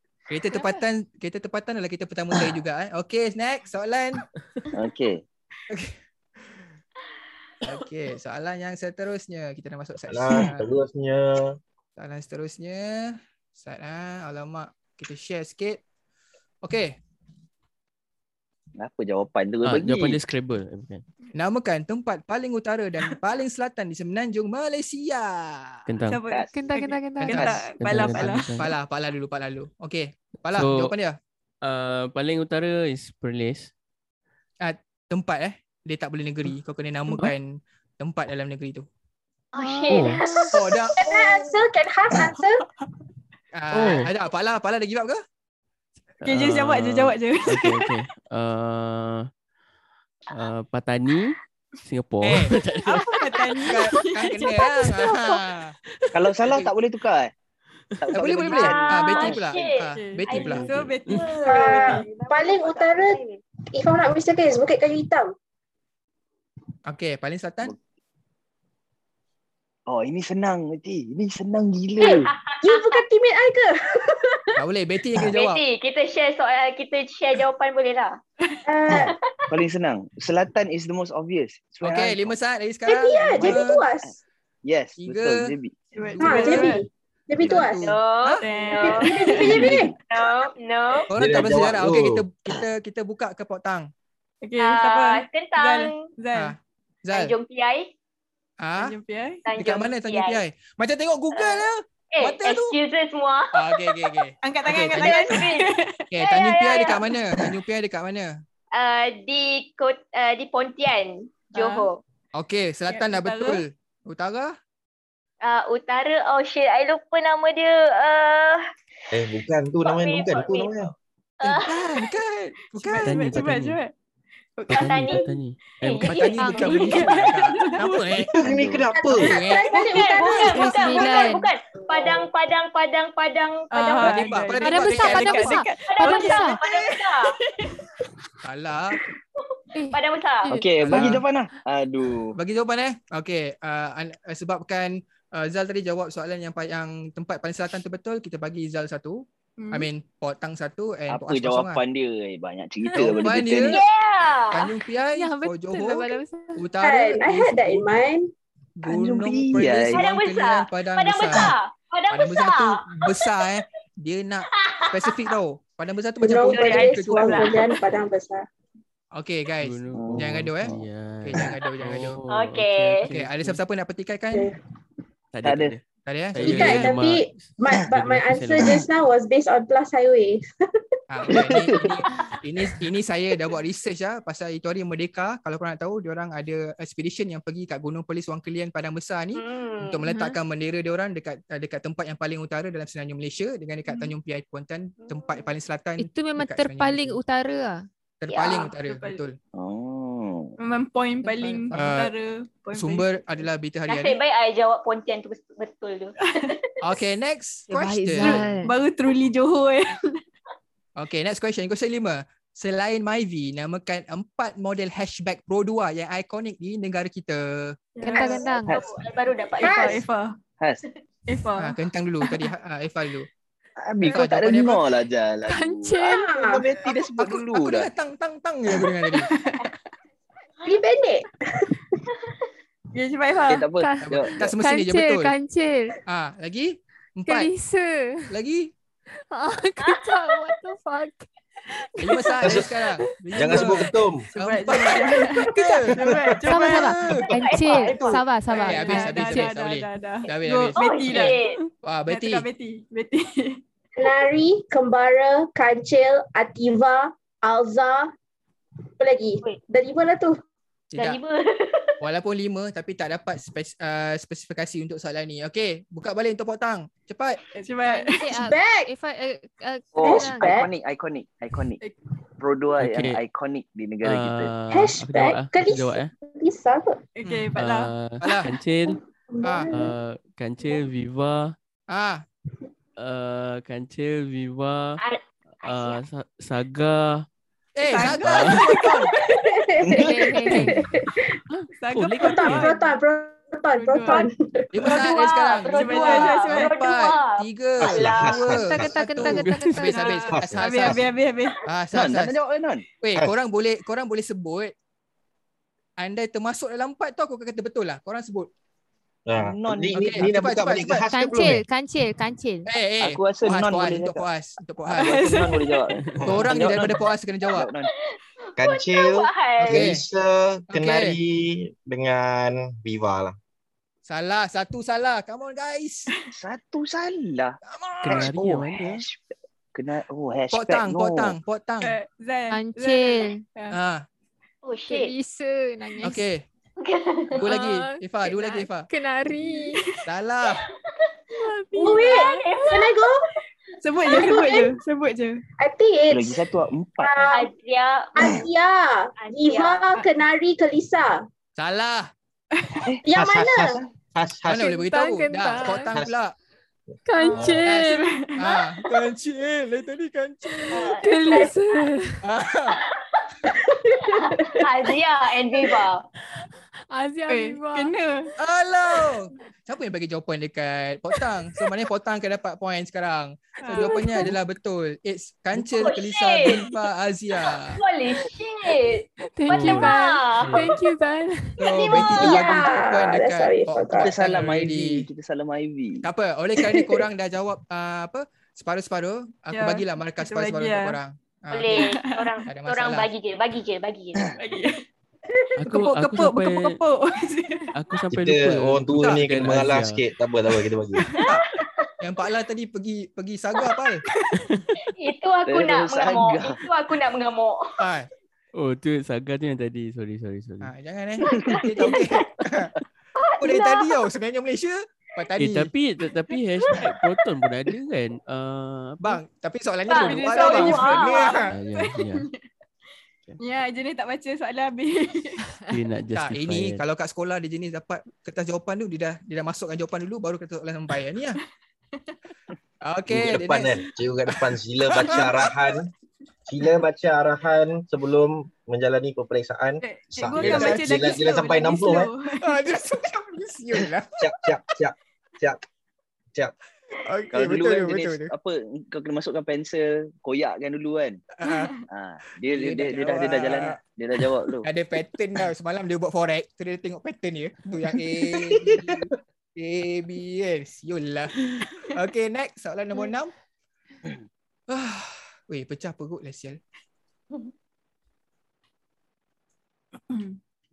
Kereta tepatan, kereta tepatan adalah kereta pertama saya juga eh. Okay, next soalan. Okey. Okay, soalan yang seterusnya. Kita dah masuk seksi. Nah, terusnya Soalan seterusnya. Sat ah, alamak. Kita share sikit. Okay, Apa jawapan tu Ah, bagi? jawapan dia Scrabble. eh, Bukan. namakan tempat paling utara dan paling selatan di semenanjung Malaysia. Kentang. Siapa? kan Tas. Kental, kental, kental. Kental. Tas. Pala, Kentang, pala. kentang, kentang. Pala, pala dulu, pala dulu. Okay, pala So- jawapan dia. Ah, paling utara is Perlis. Tempat eh. Dia tak boleh negeri. Kau kena namakan tempat dalam negeri tu. Oh Eh. shit. Oh, Oh. dah. Can I answer? Can Has answer? Ah, Oh. Ada pala, pala dah give up ke? Okay, je jawab je, Ah, jawab je. Okay, okay. Uh, uh, Patani, Singapore. Eh, Apa kata ni? kan, kan kena kan. Ah. Kalau salah tak boleh tukar eh. Tak, Eh, boleh boleh bagi. boleh. Ah, Betty Ah, pula. shit. Ah, Okay. Betty I pula. see. So, Betty. Ah, paling utara, if I'm not mistaken, is Bukit Kayu Hitam. Okey, paling selatan. Oh, ini senang nanti. Ini senang Hmm. gila. You bukan teammate I ke? Tak boleh, Betty yang kena jawab. Ah, Betty, kita share soal kita share jawapan boleh lah. Uh, Paling senang. Selatan is the most obvious. Sebenarnya- Okey, lima saat lagi sekarang. JB lah, JB Lima, tuas. Yes, Tiga. betul. JB. Ha, ah, dua, JB. JB Hmm. tuas. satu. No, no, Damn. JB, JB. no, no. Korang Dia tak dah bersejarah. jawab Okey, tu. kita kita kita buka ke potang. Okay, Ah, siapa? Kentang, Ah. Zal. Zal. Tanjung Piai. Ah, Tanjung Piai. dekat Tanjung mana Tanjung Piai? Macam tengok Google lah. Eh, Hotel tu. excuse semua. Ah, okey okey okey. Angkat Okay, tangan, angkat Tanjung- tangan. Okey, Ya, Tanjung ya, Piai ya, dekat ya. mana? Tanjung Piai dekat mana? Uh, di kot, uh, di Pontian, Johor. Okey, selatan Ya, dah utara. betul. Utara? Uh, utara, oh shit, I lupa nama dia. Uh, Eh, bukan tu Fuck namanya me, bukan fuck tu me. namanya. Eh, bukan, bukan. Bukan. Cepat, cepat, Patani, cepat, Patani. cepat. Patani, Patani. Patani. Eh, bukan. Patani Hilang. dekat Malaysia. Kak. Kenapa eh? Ini kenapa? Apa eh? Try balik Bukan, utara. bukan, Negeri bukan, bukan, Sembilan. bukan. Padang, padang, padang, padang, padang. Padang Ah, tembak, ada. padang Padang tembak besar, dekat- padang dekat- besar. dekat- Padang Padang besar, besar. padang besar. Salah. Eh, Padang besar. Okey, Alah. bagi jawapan lah. Aduh. Bagi jawapan eh. Okey, uh, an- uh, sebabkan uh, Zal tadi jawab soalan yang pa- yang tempat paling selatan tu betul, kita bagi Zal satu. Hmm. I mean Potang satu and Apa Poas kosong lah. jawapan dia? Eh, banyak cerita Jawapan benda kita dia- ni. Yeah. Tanjung Piai, yang for Oh, betul lah Johor, padang besar. Utara, Kan, I had that in mind. Gunung Tanjung Perlis, Piai. Wang Padang Kelian, besar. Padang, Padang besar. Padang Padang besar tu besar. besar eh. Dia nak spesifik tau. Padang besar tu macam Gunung Pontian Perlis, kita Perlis, cukup. Wang pula. Kelian, Padang Besar. Okey guys. Gunung Jangan gaduh, eh. Pontian. Okey, jangan gaduh, jangan gaduh. ya. Oh, Okey. Okey, ada siapa-siapa nak pertikaikan? Okay. Tak ada, Tak tak ada. ada. Tak ada eh? Saya Ikan, cuma- tapi My, saya but my cuma answer selama- just now was based on plus highway. Ha, ini, ini, ini, ini saya dah buat research lah pasal itu hari Merdeka. Kalau korang nak tahu, diorang ada expedition yang pergi kat Gunung Perlis Wang Kelian Padang Besar ni Hmm. untuk meletakkan bendera diorang dekat eh, dekat tempat yang paling utara dalam Semenanjung Malaysia dengan Hmm. dekat Tanjung Piai Kuantan, tempat paling selatan Itu memang dekat Semenanjung. terpaling utara lah. terpaling Ya, utara. terpaling. Betul. Oh. Memang point paling Ah, utara. Point Sumber adalah berita Nasib harian. baik I jawab Pontian tu betul- betul tu. Okay, next Terbaik question. Zal. paling- Baru truly Johor eh. Okay, next question. Question lima. Selain Myvi, namakan empat model hatchback Pro 2 yang ikonik di negara kita. Kentang, Ah, kentang. Has. Oh, I baru dapat Efa, lepas. Efa. Has. Efa. Ha, kentang dulu tadi ha, Efa dulu. Abi Tak, kau tak Eh, jawapan dia dengar lah Jal. Kancil. Ah. Kau Betty dah sebut aku, dulu aku dah. dengar tang tang tang je aku dengar tadi. Lebih pendek. Okay, cepat Efa. Okay, Eh, tak apa. Ka- Jawab, Tak jawab. semestinya je Kancil, betul. kancil. Ah, lagi empat Kelisa. lagi Ah, Kejap, what the fuck. lima saat dari sekarang. Jangan sebut ketum. Cepat, Empat. cepat. Kejap. Cepat, cepat. Sabar, sabar. Kancil, Betul. sabar, sabar. Ah, Eh, habis, Dah, habis, dah, habis, dah, tak boleh. dah, dah. Dah habis, Go, habis. Oh, Betty dah. shit. Wah, Dah Betty. tukar Betty. Betty. Kenari, Kembara, Kancil, Ativa, Alza, apa lagi? Wait. Dah lima lah tu. Dah Tidak. lima. Walaupun lima tapi tak dapat spes, uh, spesifikasi untuk soalan ni. Okey, buka balik untuk potang. Cepat. Cepat. Kancil, ah, Back! If I, uh, uh, Oh, kentang. Hatchback. iconic, iconic, iconic. Produa okay. yang iconic di negara Ah, kita. aku jawab ah. Aku Kelis. jawab eh. Lisa kot. Hmm. Okay, lah. Ah, Patlah. Alah. Kancil, Ah. ah, Kancil, Viva, Ah, uh, Kancil, Viva, Ar- uh, Sa- Saga. eh, Saga. Saga. Hey, hey, hey. Saga Oh, Lake Proton. Proton. Proton, proton, proton. Lima saat dari eh, sekarang. Berdua, Lima, berdua, berdua. empat, tiga, Alah, dua, Ketak, ketak, satu. ketak, ketak, ketak. Habis, habis. Ah. Has, has, Habis, has. habis, habis, habis. Ah, has, has, Non, tak has. nak jawab eh Non. Weh, Has. korang boleh korang boleh sebut anda termasuk dalam empat tu aku akan kata betul lah. Korang sebut. Ha. Non, Ni, okay, ni, ni cepat, dah buka cepat, balik ke cepat. khas ke belum ni? Kancil, kancil, kancil. Eh, eh. Aku rasa Puas, non puas. boleh Untuk cakap. puas. Untuk puas. Aku rasa non boleh jawab. Korang ni Jawab, daripada Non. puas kena jawab. Jawab Non. Tahu Kancil, What hal? Okay. Lisa, Okay. Kenari dengan Viva lah. Salah. Satu salah. Come on guys. Satu salah. Come on. Kenari oh, yang mana? hashtag. Kena, oh, hashtag Potang, no. potang, potang. Eh, Zal. Kancil. Ah, Oh Cik shit. Lisa nangis. okay. Okay. Dua lagi. Ah, Ifa, dua kena- lagi Ifa. Kenari. Salah. Oh, wait. Can I go? Sebut je, sebut je, sebut je. I think it's Lagi satu, ah, empat. uh, Azia. Asia, Diva, Kenari, Kelisa. Salah. Eh, Yang Has, has, mana? has. Has, has. Mana Kan boleh beritahu. Kentang, Dah, kentang. potang Has. pula. Kancil. Ah, eh, kancil. Dari tadi kancil. Uh, Kelisa. Ah. Azia and Viva. Azia Oi, Viva. Eh, kena. Alau. Siapa yang bagi jawapan dekat Potang? So maknanya Potang akan dapat point sekarang. So Ah. jawapannya adalah betul. It's Kancil, Oh, Kelisa, shit. Bifa, Azia. Holy shit. Thank you, Macam Zal. lah. Thank you, Zal. So Betty terbagi yeah. Ah, point Yeah, dekat sorry, Pot- forgot. Kita Potang salam Ivy. already. Kita salam Ivy. Tak apa. Oleh kerana korang dah jawab uh, apa separuh-separuh, aku Ya, bagilah markah kita separuh-separuh bagi untuk lah. korang. Ah, Boleh. Orang Tak ada orang masalah. bagi je, bagi je, bagi je. Ah, Aku, Kepuk, aku kepuk, sampai, berkepuk-kepuk. aku sampai lupa. kan Kita orang tua Tak. ni kena Dan mengalah Azia. sikit. Tak apa, tak apa. Kita bagi. Tak. Yang Pak La tadi pergi pergi eh? saga pal. Itu aku Terus nak mengamuk. agak. Itu aku nak mengamuk. Ah, Oh, tu Saga tu yang tadi. Sorry, sorry, sorry. Hmm. ah jangan eh. Dia tak okey. Aku dari tadi tau sebenarnya Malaysia. Lepas tadi. Eh, tapi ta- tapi hashtag Proton pun ada kan? Uh, Bang, tapi soalannya Bang, bang, dia luar lah soalan bang. luar. Sebenarnya. Uh, ya, ya. Ya, je ni tak baca soalan habis. Dia nak Tak, justify. ini kan. kalau kat sekolah dia jenis dapat kertas jawapan tu, dia dah dia dah masukkan jawapan dulu baru kertas soalan sampai. Ni lah. Cikgu Okay, kat the depan kan. next. Cikgu kat depan sila baca arahan. Sila baca arahan sebelum menjalani peperiksaan. Eh, Sah. Cikgu Dia akan dah- baca lagi dia dah- dia dah slow, lah. sampai lagi 60, eh. slow. Ah, dia rasa macam siul lah. Siap, siap, siap. Siap. Siap. Okay, Kalau dulu betul kan tu, betul jenis tu. apa kau kena masukkan pensel, koyakkan dulu kan. Ah, Ha, dia Dia dia dah dia, dia, dah dia dah jalan jawab. dah. Dia dah jawab dulu. ada pattern tau. Semalam dia buat forex, tu dia tengok pattern dia. Tu yang A, B, A, B, kan. Siul lah. Okay, next. Soalan nombor enam. Ah, Weh, pecah perut lah sial.